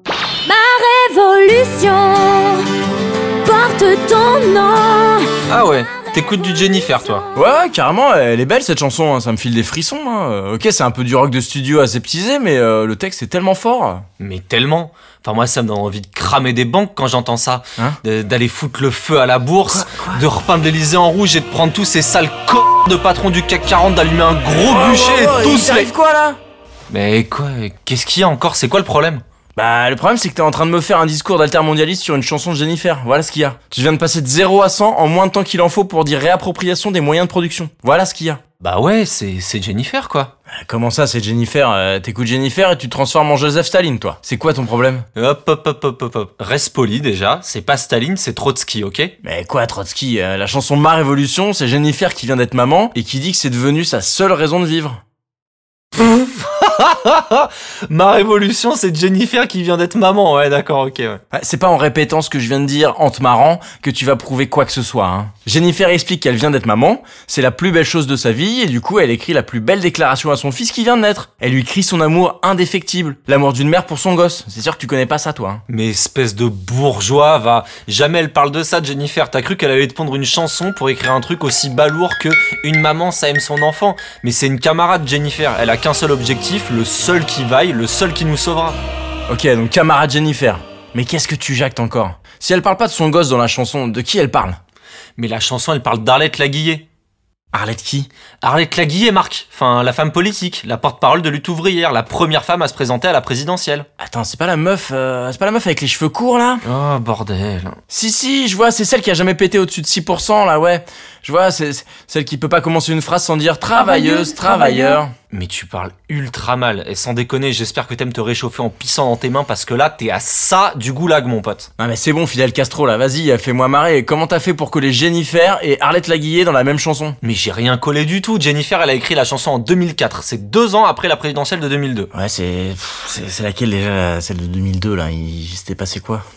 Révolution porte ton nom. Ah ouais, t'écoutes du Jennifer, toi. Ouais, carrément, elle est belle cette chanson, hein, ça me file des frissons. hein. Euh, Ok, c'est un peu du rock de studio aseptisé, mais euh, le texte est tellement fort. Mais tellement. Enfin, moi, ça me donne envie de cramer des banques quand j'entends ça. Hein De- D'aller foutre le feu à la bourse, de repeindre l'Elysée en rouge et de prendre tous ces sales c*** de patrons du CAC 40, d'allumer un gros Oh, bûcher et tous les... quoi là Mais quoi Qu'est-ce qu'il y a encore C'est quoi le problème Bah, le problème, c'est que t'es en train de me faire un discours d'altermondialiste sur une chanson de Jennifer. Voilà ce qu'il y a. Tu viens de passer de 0 à 100 en moins de temps qu'il en faut pour dire réappropriation des moyens de production. Voilà ce qu'il y a. Bah ouais, c'est c'est Jennifer, quoi. Euh, Comment ça, c'est Jennifer euh, T'écoutes Jennifer et tu te transformes en Joseph Staline, toi. C'est quoi ton problème Hop, hop, hop, hop, hop, hop. Reste poli déjà, c'est pas Staline, c'est Trotsky, ok Mais quoi, Trotsky euh, La chanson Ma Révolution, c'est Jennifer qui vient d'être maman et qui dit que c'est devenu sa seule raison de vivre. Ma révolution, c'est Jennifer qui vient d'être maman, ouais, d'accord, ok, ouais. Ouais, Bah, C'est pas en répétant ce que je viens de dire en te marrant que tu vas prouver quoi que ce soit. Hein. Jennifer explique qu'elle vient d'être maman, c'est la plus belle chose de sa vie, et du coup elle écrit la plus belle déclaration à son fils qui vient de naître. Elle lui crie son amour indéfectible, l'amour d'une mère pour son gosse. C'est sûr que tu connais pas ça toi. hein. Mais espèce de bourgeois, va. Jamais elle parle de ça, Jennifer. T'as cru qu'elle allait te pondre une chanson pour écrire un truc aussi balourd que une maman, ça aime son enfant. Mais c'est une camarade, Jennifer. Elle a qu'un seul objectif, le seul qui vaille, le seul qui nous sauvera. Ok, donc camarade Jennifer. Mais qu'est-ce que tu jactes encore Si elle parle pas de son gosse dans la chanson, de qui elle parle Mais la chanson, elle parle d'Arlette Laguillet. Arlette qui Arlette Laguillet, Marc. Enfin, la femme politique, la porte-parole de lutte ouvrière, la première femme à se présenter à la présidentielle. Attends, c'est pas la meuf, euh, c'est pas la meuf avec les cheveux courts là Oh, bordel. Si, si, je vois, c'est celle qui a jamais pété au-dessus de 6%, là, ouais. Je vois, c'est c'est celle qui peut pas commencer une phrase sans dire travailleuse, travailleur. Mais tu parles ultra mal. Et sans déconner, j'espère que t'aimes te réchauffer en pissant dans tes mains parce que là, t'es à ça du goulag, mon pote. Non, mais c'est bon, Fidel Castro, là, vas-y, fais-moi marrer. Comment t'as fait pour coller Jennifer et Arlette Laguillet dans la même chanson Mais j'ai rien collé du tout. Jennifer, elle a écrit la chanson en 2004. C'est deux ans après la présidentielle de 2002. Ouais, c'est. pff, C'est c'est laquelle déjà là, Celle de 2002, là Il s'était passé quoi